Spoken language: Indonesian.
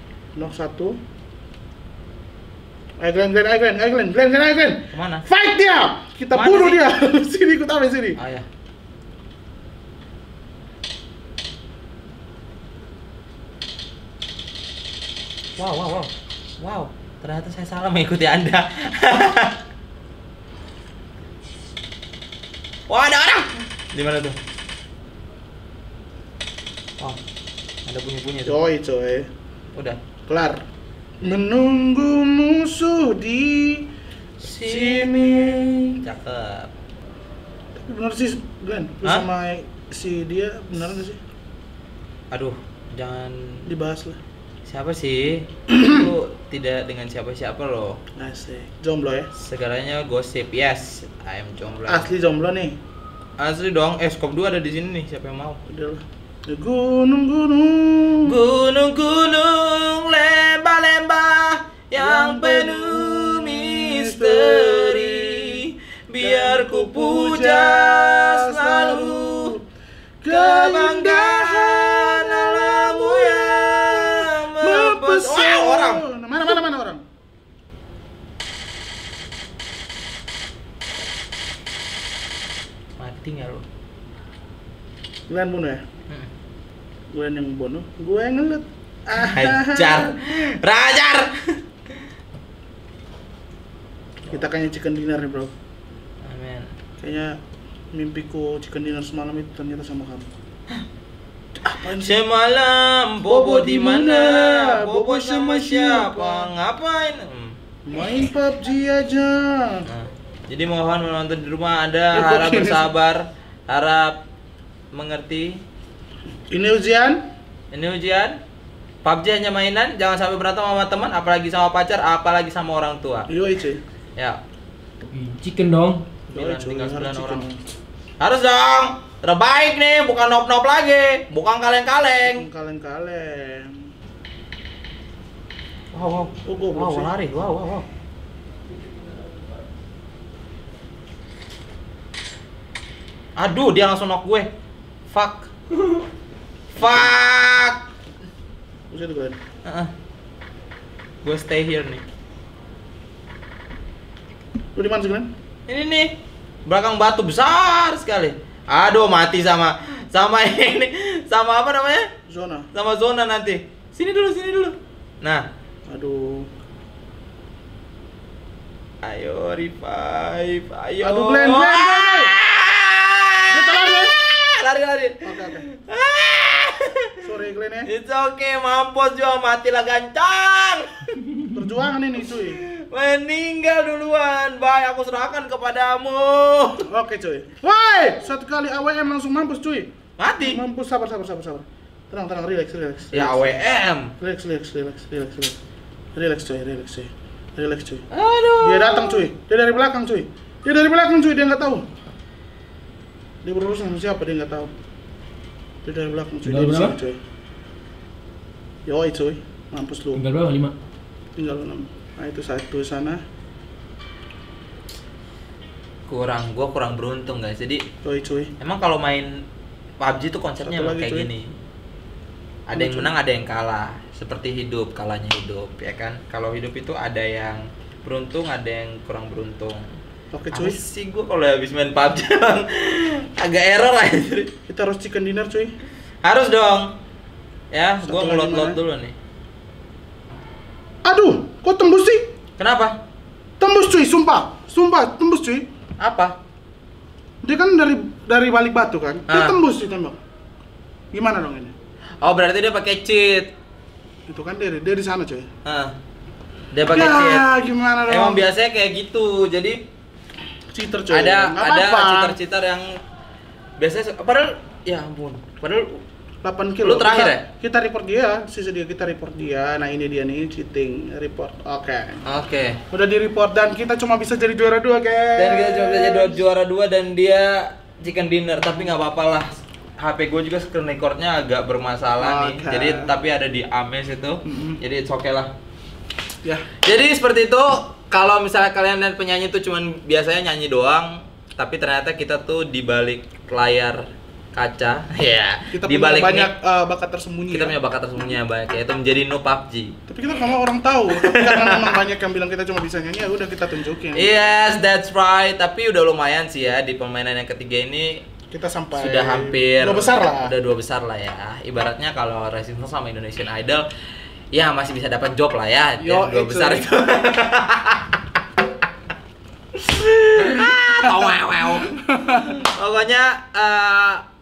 Knock satu. Ayo Glenn, Glenn, ayo Glenn, ayo Glenn, Glenn, Glenn, ayo Glenn. ke mana? Fight dia! Kita Mana bunuh sih? dia. sini ikut apa sini? Ah ya. Wow, wow, wow. Wow, ternyata saya salah mengikuti Anda. Wah, ada orang. Di mana tuh? Wow. Ada bunyi-bunyi tuh. Coy, coy. Udah. Kelar. Menunggu musuh di Sini. Cakep. Tapi bener sih Glenn, sama si dia bener gak sih? Aduh, jangan Dibahas lah. siapa sih? Lu tidak dengan siapa-siapa loh. Asik. Jomblo ya? Segalanya gosip. Yes, I am jomblo. Asli jomblo nih. Asli dong. Eh, skop 2 ada di sini nih. Siapa yang mau? Udah lah. Di gunung-gunung. Gunung-gunung lembah-lembah yang penuh misteri biar ku puja selalu kebanggaan alammu yang mempesona orang Mana mana mana orang? mati nggak lu Glenn bunuh ya? Hmm. Glenn yang bunuh, gue yang ngelut. hajar rajar Kita kayaknya chicken dinner nih bro. amin Kayaknya mimpiku chicken dinner semalam itu ternyata sama kamu. Apaan sih? semalam bobo di mana bobo sama siapa ngapain Hmm. Main PUBG aja. Nah, jadi mohon menonton di rumah Anda Ya, harap bersabar, harap mengerti. Ini ujian? Ini ujian. PUBG hanya mainan, jangan sampai berantem sama teman, apalagi sama pacar, apalagi sama orang tua. Yoi cuy. Ya, Chicken dong. Tinggal sembilan chicken. orang. harus dong. Terbaik nih, bukan nop-nop lagi, bukan kaleng-kaleng. Kaleng-kaleng. Wow, wow, Oh, goblok wow, sih. lari, wow, wow, wow. Aduh, dia langsung knock gue. Fuck. Fuck. Buset Glenn. Heeh. Gue stay here nih. Lu di mana sih? Ini nih. Belakang batu besar sekali. Aduh, mati sama sama ini. Sama apa namanya? Zona. Sama zona nanti. Sini dulu, sini dulu. Nah, Aduh. ayo revive. Ayo. Aduh, Glenn, Glenn, Glenn, Glenn. Dia telan, ya? Lari, lari. Oke oke. Ah! Sorry Glenn ya. It's okay, mampus juga matilah gancang. Perjuangan ini cuy. Meninggal duluan, bye aku serahkan kepadamu. Oke cuy. Woi, satu kali AWM langsung mampus cuy. Mati. Mampus sabar sabar sabar sabar. Tenang tenang relax relax. Ya AWM. Relax relax relax relax relax. Relax cuy, relax cuy. Relax cuy. Aduh. Dia datang cuy. Dia dari belakang cuy. Dia dari belakang cuy, dia nggak tahu. Dia berurusan sama siapa dia nggak tahu. Dia dari belakang cuy. Tinggal berapa? cuy. Yoi cuy. Mampus lu. Tinggal berapa? Lima. Tinggal enam. Nah itu satu sana. Kurang, gua kurang beruntung guys. Jadi Yoi cuy. emang kalau main PUBG tuh konsepnya Satu emang lagi, kayak cuy. gini. Ada yang cuy? menang, ada yang kalah. Seperti hidup, kalahnya hidup, ya kan? Kalau hidup itu ada yang beruntung, ada yang kurang beruntung. Oke Apa cuy. sih gua kalau habis main PUBG agak error aja. Kita harus chicken dinner cuy. Harus dong. Ya, lagi ngelot-lot dulu nih. Aduh, kok tembus sih? Kenapa? Tembus cuy, sumpah. Sumpah, tembus cuy. Apa? Dia kan dari dari balik batu kan. Dia Ah. tembus sih tembak. Gimana dong ini? Oh, berarti dia pakai cheat. Itu kan dia, dia di sana cuy. Hah. Dia pakai cheat. Ya, gimana dong? Emang biasanya kayak gitu. Jadi cheater cuy. ada Nggak ada cheater-cheater yang biasanya padahal ya ampun. Padahal 8 kilo. Lu terakhir kita, ya? Kita report dia, sisi dia kita report dia. Nah, ini dia nih cheating report. Oke. Oke. Udah di report dan kita cuma bisa jadi juara dua, guys. Dan kita cuma bisa jadi juara dua dan dia chicken dinner tapi nggak apa-apa lah. HP gue juga screen recordnya agak bermasalah nih. Oke. Jadi tapi ada di Ames itu. Mm-mm. Jadi it's okay lah. Ya. Jadi seperti itu. Kalau misalnya kalian lihat penyanyi tuh cuman biasanya nyanyi doang, tapi ternyata kita tuh di balik layar kaca, ya. Kita di punya balik banyak mic, eh, bakat tersembunyi. kita ya. punya bakat tersembunyi yang banyak yaitu menjadi no PUBG. Tapi kita kalau orang tahu, tapi karena memang banyak yang bilang kita cuma bisa nyanyi, ya udah kita tunjukin. Yes, that's right. Tapi udah lumayan sih ya di permainan yang ketiga ini Kita sampai sudah hampir dua besar lah. Udah dua besar lah ya. Ibaratnya kalau Star sama Indonesian Idol ya masih bisa dapat job lah ya. Yo, yang dua itu. besar itu. Ah, wow, wow. Pokoknya eh,